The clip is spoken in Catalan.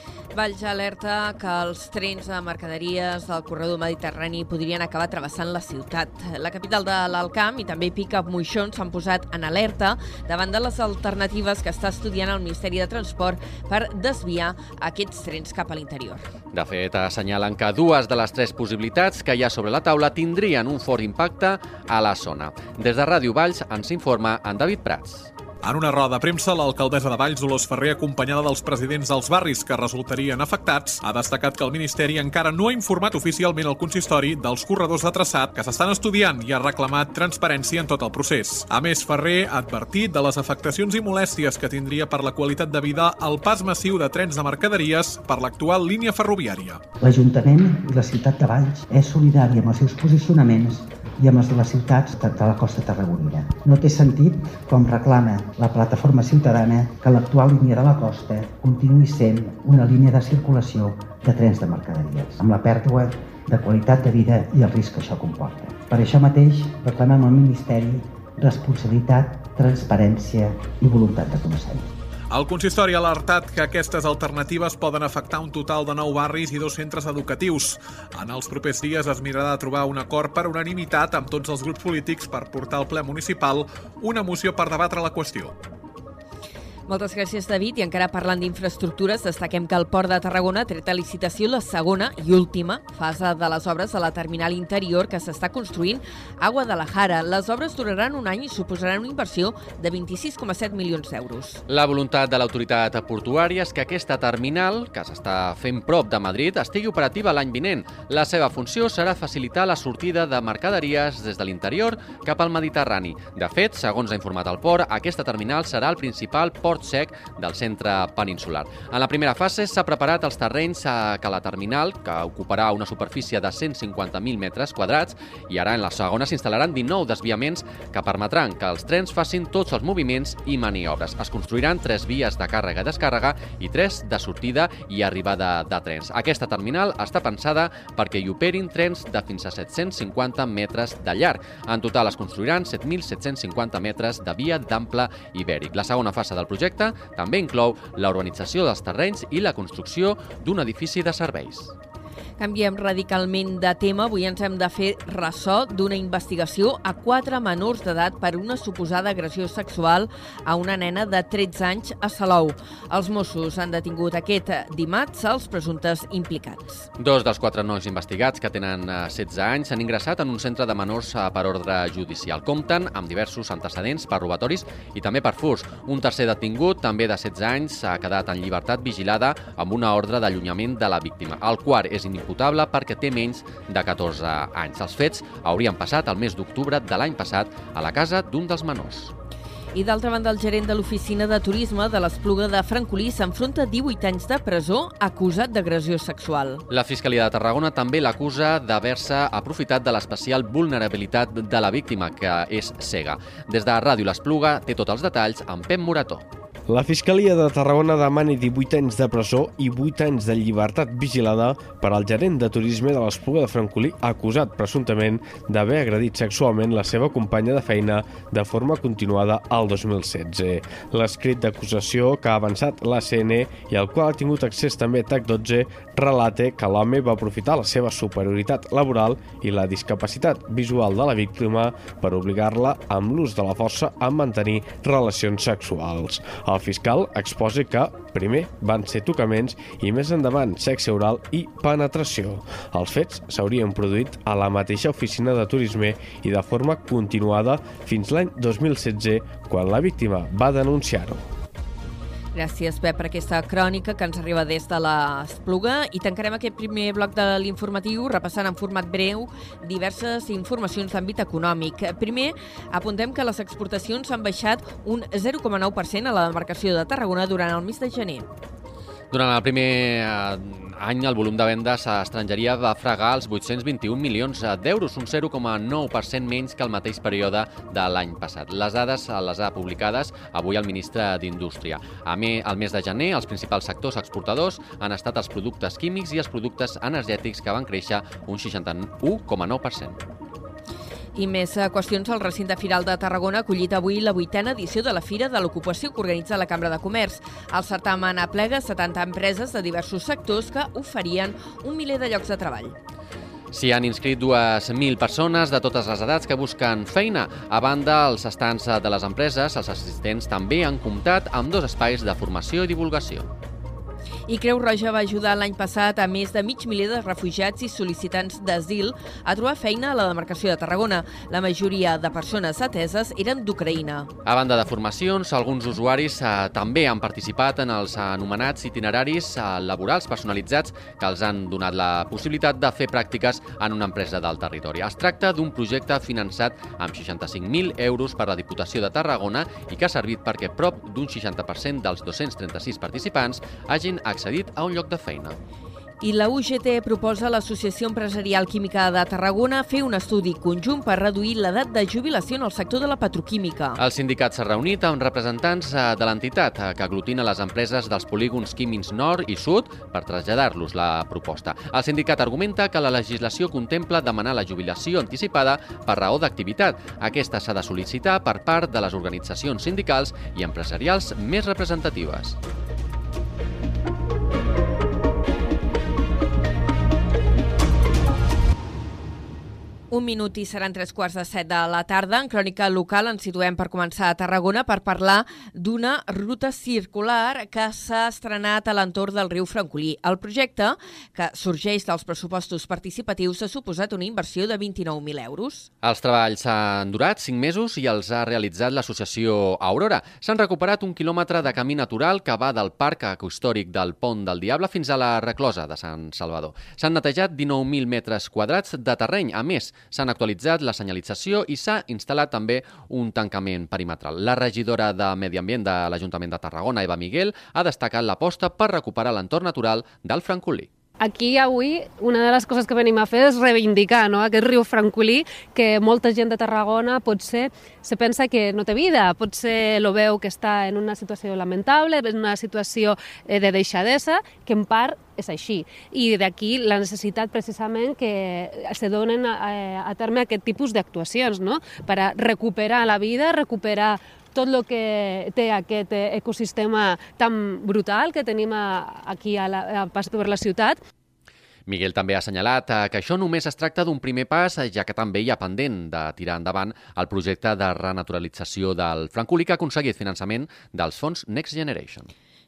Valls alerta que els trens de mercaderies del corredor mediterrani podrien acabar travessant la ciutat. La capital de l'Alcamp i també Pica Moixons s'han posat en alerta davant de les alternatives que està estudiant el Ministeri de Transport per desviar aquests trens cap a l'interior. De fet, assenyalen que dues de les tres possibilitats que hi ha sobre la taula tindrien un fort impacte a la zona. Des de Ràdio Valls ens informa en David Prats. En una roda de premsa, l'alcaldessa de Valls, Dolors Ferrer, acompanyada dels presidents dels barris que resultarien afectats, ha destacat que el Ministeri encara no ha informat oficialment el consistori dels corredors de traçat que s'estan estudiant i ha reclamat transparència en tot el procés. A més, Ferrer ha advertit de les afectacions i molèsties que tindria per la qualitat de vida el pas massiu de trens de mercaderies per l'actual línia ferroviària. L'Ajuntament i la ciutat de Valls és solidària amb els seus posicionaments i amb els de les ciutats de, de la costa tarragonina. No té sentit, com reclama la plataforma ciutadana, que l'actual línia de la costa continuï sent una línia de circulació de trens de mercaderies, amb la pèrdua de qualitat de vida i el risc que això comporta. Per això mateix reclamem al Ministeri responsabilitat, transparència i voluntat de consens. El consistori ha alertat que aquestes alternatives poden afectar un total de 9 barris i dos centres educatius. En els propers dies es mirarà de trobar un acord per unanimitat amb tots els grups polítics per portar al ple municipal una moció per debatre la qüestió. Moltes gràcies, David. I encara parlant d'infraestructures, destaquem que el Port de Tarragona ha tret a licitació la segona i última fase de les obres de la terminal interior que s'està construint a Guadalajara. Les obres duraran un any i suposaran una inversió de 26,7 milions d'euros. La voluntat de l'autoritat portuària és que aquesta terminal, que s'està fent prop de Madrid, estigui operativa l'any vinent. La seva funció serà facilitar la sortida de mercaderies des de l'interior cap al Mediterrani. De fet, segons ha informat el port, aquesta terminal serà el principal port port sec del centre peninsular. En la primera fase s'ha preparat els terrenys que la terminal, que ocuparà una superfície de 150.000 metres quadrats, i ara en la segona s'instal·laran 19 desviaments que permetran que els trens facin tots els moviments i maniobres. Es construiran tres vies de càrrega i descàrrega i tres de sortida i arribada de trens. Aquesta terminal està pensada perquè hi operin trens de fins a 750 metres de llarg. En total es construiran 7.750 metres de via d'ample ibèric. La segona fase del projecte projecte també inclou la urbanització dels terrenys i la construcció d'un edifici de serveis. Canviem radicalment de tema. Avui ens hem de fer ressò d'una investigació a quatre menors d'edat per una suposada agressió sexual a una nena de 13 anys a Salou. Els Mossos han detingut aquest dimarts els presumptes implicats. Dos dels quatre nois investigats, que tenen 16 eh, anys, s'han ingressat en un centre de menors eh, per ordre judicial. Compten amb diversos antecedents per robatoris i també per furs. Un tercer detingut, també de 16 anys, ha quedat en llibertat vigilada amb una ordre d'allunyament de la víctima. El quart és inimputable imputable perquè té menys de 14 anys. Els fets haurien passat el mes d'octubre de l'any passat a la casa d'un dels menors. I d'altra banda, el gerent de l'Oficina de Turisme de l'Espluga de Francolí s'enfronta 18 anys de presó acusat d'agressió sexual. La Fiscalia de Tarragona també l'acusa d'haver-se aprofitat de l'especial vulnerabilitat de la víctima, que és cega. Des de Ràdio l'Espluga té tots els detalls amb Pep Morató. La Fiscalia de Tarragona demana 18 anys de presó i 8 anys de llibertat vigilada per al gerent de turisme de l'Espluga de Francolí acusat presumptament d'haver agredit sexualment la seva companya de feina de forma continuada al 2016. L'escrit d'acusació que ha avançat l'ACN i al qual ha tingut accés també TAC12 relata que l'home va aprofitar la seva superioritat laboral i la discapacitat visual de la víctima per obligar-la amb l'ús de la força a mantenir relacions sexuals. El fiscal exposa que, primer, van ser tocaments i més endavant sexe oral i penetració. Els fets s'haurien produït a la mateixa oficina de turisme i de forma continuada fins l'any 2016, quan la víctima va denunciar-ho. Gràcies, Pep, per aquesta crònica que ens arriba des de l'Espluga. I tancarem aquest primer bloc de l'informatiu repassant en format breu diverses informacions d'àmbit econòmic. Primer, apuntem que les exportacions han baixat un 0,9% a la demarcació de Tarragona durant el mes de gener. Durant el primer eh, any, el volum de vendes a estrangeria va fregar els 821 milions d'euros, un 0,9% menys que el mateix període de l'any passat. Les dades les ha publicades avui el ministre d'Indústria. A més, al mes de gener, els principals sectors exportadors han estat els productes químics i els productes energètics, que van créixer un 61,9%. I més eh, qüestions, el recinte firal de Tarragona ha acollit avui la vuitena edició de la Fira de l'Ocupació que organitza la Cambra de Comerç. El certamen aplega 70 empreses de diversos sectors que oferien un miler de llocs de treball. S'hi han inscrit 2.000 persones de totes les edats que busquen feina. A banda, els estants de les empreses, els assistents també han comptat amb dos espais de formació i divulgació. I Creu Roja va ajudar l'any passat a més de mig miler de refugiats i sol·licitants d'asil a trobar feina a la demarcació de Tarragona. La majoria de persones ateses eren d'Ucraïna. A banda de formacions, alguns usuaris eh, també han participat en els anomenats itineraris eh, laborals personalitzats que els han donat la possibilitat de fer pràctiques en una empresa del territori. Es tracta d'un projecte finançat amb 65.000 euros per la Diputació de Tarragona i que ha servit perquè prop d'un 60% dels 236 participants hagin accedit a un lloc de feina. I la UGT proposa a l'Associació Empresarial Química de Tarragona fer un estudi conjunt per reduir l'edat de jubilació en el sector de la petroquímica. El sindicat s'ha reunit amb representants eh, de l'entitat eh, que aglutina les empreses dels polígons químics nord i sud per traslladar-los la proposta. El sindicat argumenta que la legislació contempla demanar la jubilació anticipada per raó d'activitat. Aquesta s'ha de sol·licitar per part de les organitzacions sindicals i empresarials més representatives. Un minut i seran tres quarts de set de la tarda. En crònica local ens situem per començar a Tarragona per parlar d'una ruta circular que s'ha estrenat a l'entorn del riu Francolí. El projecte, que sorgeix dels pressupostos participatius, ha suposat una inversió de 29.000 euros. Els treballs han durat cinc mesos i els ha realitzat l'associació Aurora. S'han recuperat un quilòmetre de camí natural que va del parc ecostòric del Pont del Diable fins a la reclosa de Sant Salvador. S'han netejat 19.000 metres quadrats de terreny. A més, s'han actualitzat la senyalització i s'ha instal·lat també un tancament perimetral. La regidora de Medi Ambient de l'Ajuntament de Tarragona, Eva Miguel, ha destacat l'aposta per recuperar l'entorn natural del Francolí aquí avui una de les coses que venim a fer és reivindicar no? aquest riu francolí que molta gent de Tarragona potser se pensa que no té vida, potser lo veu que està en una situació lamentable, en una situació eh, de deixadesa, que en part és així. I d'aquí la necessitat precisament que se donen a, a terme aquest tipus d'actuacions, no? per a recuperar la vida, recuperar tot el que té aquest ecosistema tan brutal que tenim aquí a la, a pas per la ciutat. Miguel també ha assenyalat eh, que això només es tracta d'un primer pas, eh, ja que també hi ha pendent de tirar endavant el projecte de renaturalització del Francolí que ha aconseguit finançament dels fons Next Generation.